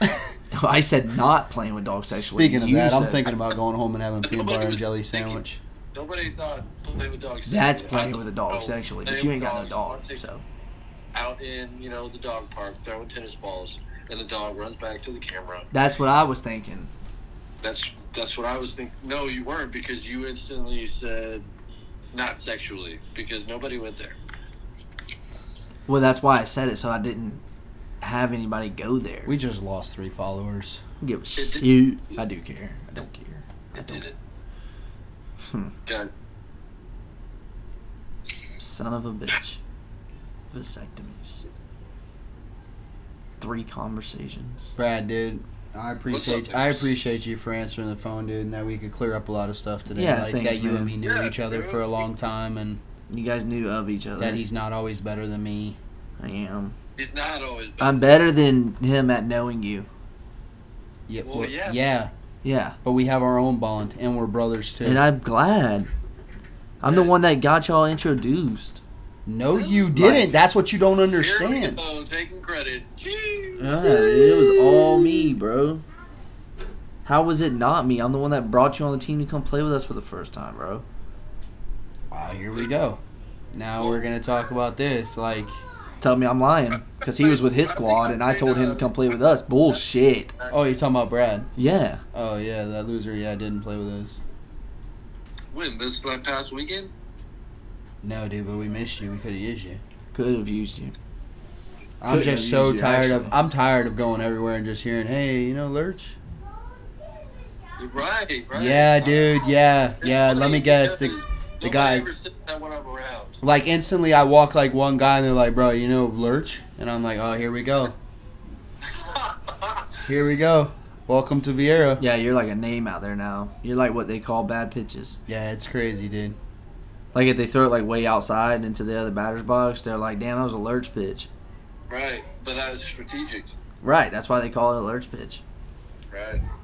I said not playing with dogs sexually. Speaking of You that, I'm said- thinking about going home and having a peanut Nobody butter and was jelly thinking- sandwich. Nobody thought play with dogs. That's I playing thought, with a dog no, sexually, play but you with ain't got no dog. dogs. I'll take So Out in you know the dog park, throwing tennis balls, and the dog runs back to the camera. that's what I was thinking. That's that's what I was thinking. No, you weren't because you instantly said not sexually because nobody went there. Well, that's why I said it, so I didn't have anybody go there. We just lost three followers. give a did- shoot. I do care. I don't care. I It did don't. it. Hmm. God, Son of a bitch. Vasectomies. Three conversations. Brad, dude, I appreciate dude? I appreciate you for answering the phone, dude, and that we could clear up a lot of stuff today. Yeah, like thanks, that you man. and me knew Yeah, each other dude. for a long time, and You guys knew of each other. that he's not always better than me. I am. he's not always. I'm better than him at knowing you. Yeah, Well, yeah. yeah, Yeah, but we have our own bond, and we're brothers too. and I'm glad. I'm the Yeah. one that got y'all introduced. no, you didn't. Like- That's what you don't Here we understand. go, taking credit. Gee. it was all me, bro. How was it not me? I'm the one that brought you on the team to come play with us for the first time, bro. Wow, here we go. Now we're gonna talk about this. Like, Tell me I'm lying because he was with his squad and I told him to come play with us. Bullshit. oh, you're talking about Brad? Yeah. Oh yeah, that loser. Yeah, didn't play with us. When this like, past weekend? No, dude, but we missed you. We could have used you. Could have used you. I'm Couldn't have just so used you, tired of. actually. I'm tired of going everywhere and just hearing, "Hey, you know, Lurch." Right, right. Yeah, dude. Yeah, yeah. Nobody Let me guess. The ever- the nobody guy. ever said that when I'm around. Like instantly, I walk like one guy, and they're like, "Bro, you know Lurch?" And I'm like, "Oh, here we go. Here we go. Welcome to Vieira." Yeah, you're like a name out there now. You're like what they call bad pitches. Yeah, it's crazy, dude. Like if they throw it like way outside into the other batter's box, they're like, damn, that was a lurch pitch. right, but that was strategic. Right. That's why they call it a lurch pitch. Right.